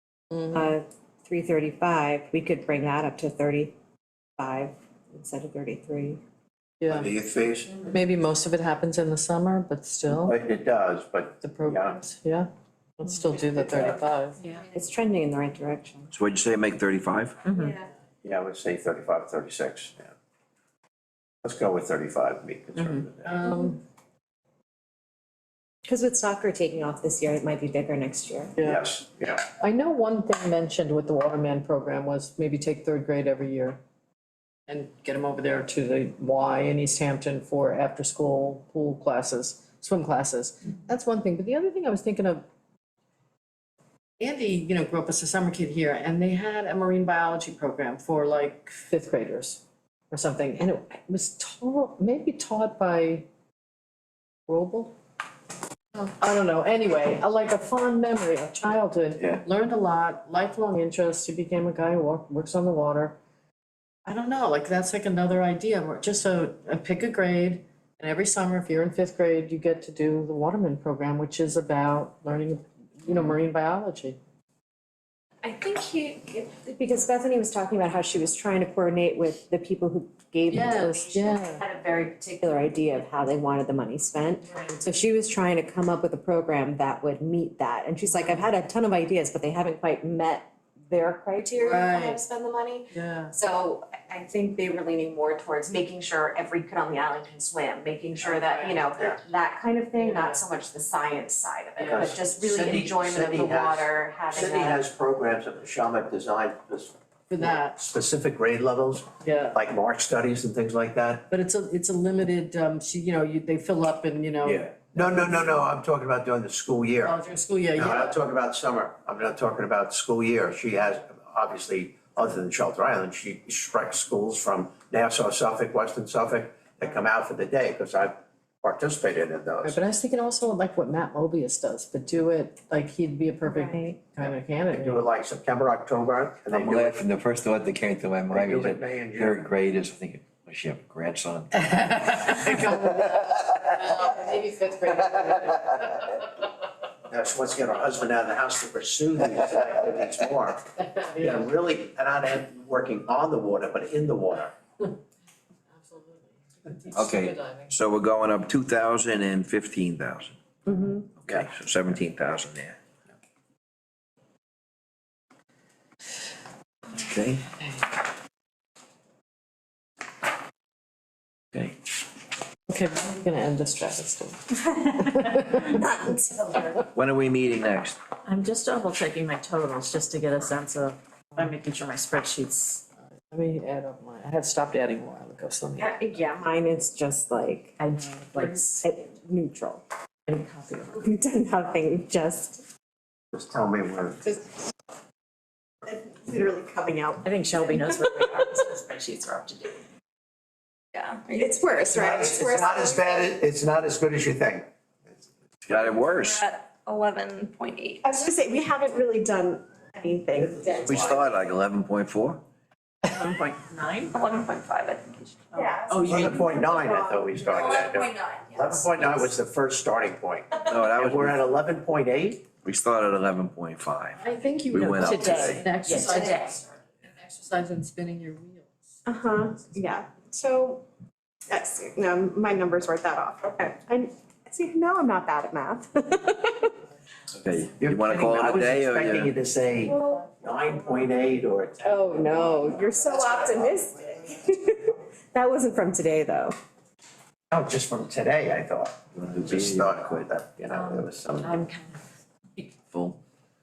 uh, three thirty-five, we could bring that up to thirty-five instead of thirty-three. Yeah, The youth fees, maybe most of it happens in the summer, but still, Like, it does, but. the programs, yeah, let's still do the thirty-five. Yeah. It's trending in the right direction. So what'd you say, make thirty-five? Mm-hmm. Yeah, I would say 35, 36. yeah. Let's go with thirty-five, and be conservative. Um, Because with soccer taking off this year, it might be bigger next year. yeah, Yes, yeah, I know one thing mentioned with the Waterman program was maybe take third grade every year and get them over there to the Y in East Hampton for after-school pool classes, swim classes. That's one thing, but the other thing I was thinking of, Andy, you know, grew up as a summer kid here, and they had a marine biology program for like fifth graders or something, and it was taught, maybe taught by Robel? I don't know, anyway, a- like a fond memory of childhood. Yeah. Learned a lot, lifelong interest, he became a guy who walk- works on the water. I don't know, like that's like another idea, where just a, a pick a grade, and every summer, if you're in fifth grade, you get to do the Waterman program, which is about learning, you know, marine biology. I think he, because Bethany was talking about how she was trying to coordinate with the people who gave the Yes, donation. yeah. Had a very particular idea of how they wanted the money spent. So she was trying to come up with a program that would meet that, and she's like, I've had a ton of ideas, but they haven't quite met their criteria for how to Right. spend the money. Yeah. So I- I think they were leaning more towards making sure every kid on the island can swim, making sure that, you know, Yeah. that kind of thing, Yeah. not so much the science side of it, but Because just really Cindy- enjoyment of the Cindy has- water, having a. City has programs that the Shawmut designed for For that, specific grade levels, yeah, like mark studies and things like that. but it's a, it's a limited, um, she, you know, you, they fill up and, you know. Yeah, no, no, no, no, I'm talking about during the school year. College or school, yeah, No, I'm not yeah, talking about summer, I'm not talking about school year, she has, obviously, other than Shelter Island, she strikes schools from Nassau, Suffolk, Western Suffolk, that come out for the day, because I've participated in Right, those. but I was thinking also like what Matt Mobius does, but do it, like he'd be a perfect Right. kind of They do candidate. it like September, October, and they I'm do it, laughing, the first thought that came to my they mind do was it that May and third June. grade is, I think, does she have a grandson? Maybe fifth grade. That's what's get her husband out of the house to pursue these activities more. Yeah, Yeah, really, and not am working on the water, but in the water. absolutely. Okay. Scuba diving. So we're going up two thousand and fifteen thousand. Mm-hmm. Mhm. Okay, so seventeen thousand there. Okay. Okay, Okay, we're gonna end this travesty. Not until they're when are we meeting next? I'm just double checking my totals just to get a sense of, I'm making sure my spreadsheet's, Let me add up my, I had stopped adding a while ago, so let me. Uh, Yeah, mine is just like, I like, it's neutral. I didn't copy it. We've done nothing, just Just tell me when. literally coming out. I think Shelby knows where we are, so the spreadsheets are up to date. Yeah. It's worse, right? It's not as bad, as- it's not as good as you think. Got it worse. at eleven point eight. I was gonna say, we haven't really done anything. We started like eleven point four? One point nine? Eleven point five, I think. it should- Yeah. Oh, you mean, Eleven point nine, I thought we started at. nine, Eleven point nine was the first starting point. No, that And we're was, at eleven point eight? we started at eleven point five. I think you We went up today, an exercise. today. An exercise in spinning your wheels. Uh-huh, yeah, so, that's, no, my numbers weren't that off, okay. And, see, no, I'm not bad at math. Okay, you wanna call it a day or I was expecting you you? to say nine point eight or ten. Oh, no, you're so optimistic. That wasn't from today, though. No, just from today, I thought. Just thought with that, you know, there was some. I'm kind of, Full?